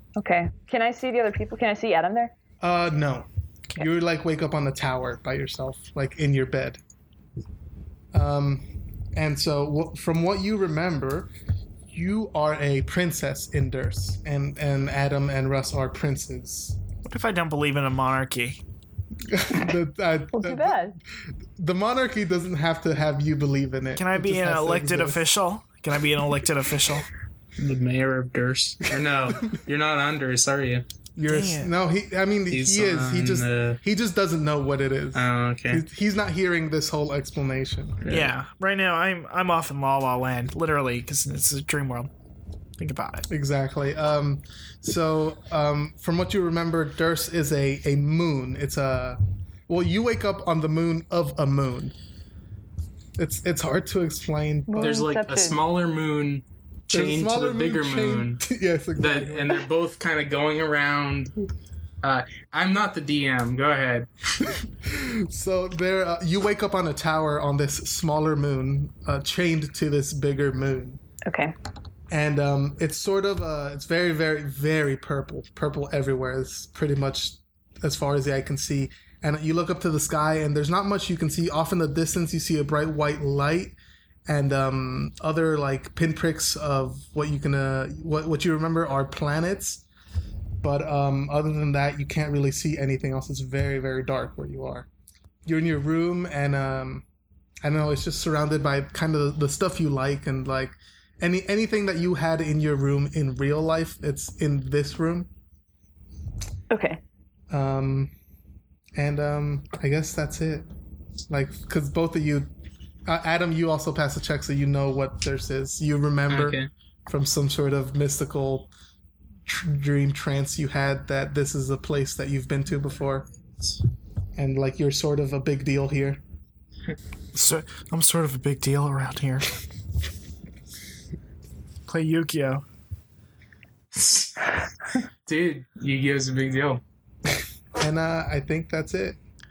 Okay. Can I see the other people? Can I see Adam there? uh no you like wake up on a tower by yourself like in your bed um and so wh- from what you remember you are a princess in Durst, and and Adam and Russ are princes. What if I don't believe in a monarchy? the, uh, Too the, bad. the monarchy doesn't have to have you believe in it. Can I It be just an has to elected exist. official? Can I be an elected official? The mayor of Durst. Or no, you're not on Durst, are you? You're a- Damn. no. He. I mean, He's he is. He on just. the- He just doesn't know what it is. Oh, okay. He's- He's not hearing this whole explanation. Yeah. Right now, I'm I'm off in La La Land, literally, because it's a dream world. Think about it. Exactly. Um, so, um, from what you remember, Durst is a, a moon. It's a well, you wake up on the moon of a moon. It's it's hard to explain. But There's like a Incepted. smaller moon there's a chained to smaller the bigger moon, chained- yes, that, exactly. and they're both kind of going around. Uh, I'm not the DM. Go ahead. so there, uh, you wake up on a tower on this smaller moon, uh, chained to this bigger moon. Okay. and um, it's sort of uh, it's very very very purple purple everywhere it's pretty much as far as the eye can see and you look up to the sky and there's not much you can see off in the distance you see a bright white light and um, other like pinpricks of what you can uh, what, what you remember are planets but um, other than that you can't really see anything else it's very very dark where you are you're in your room and um, i don't know it's just surrounded by kind of the stuff you like and like any anything that you had in your room in real life it's in this room Okay. um and um i guess that's it like because both of you uh, adam you also passed a check so you know what this is you remember Okay. from some sort of mystical tr- dream trance you had that this is a place that you've been to before and like you're sort of a big deal here So I'm sort of a big deal around here. Play Yukio. Dude, you give us a big deal. and uh i think that's it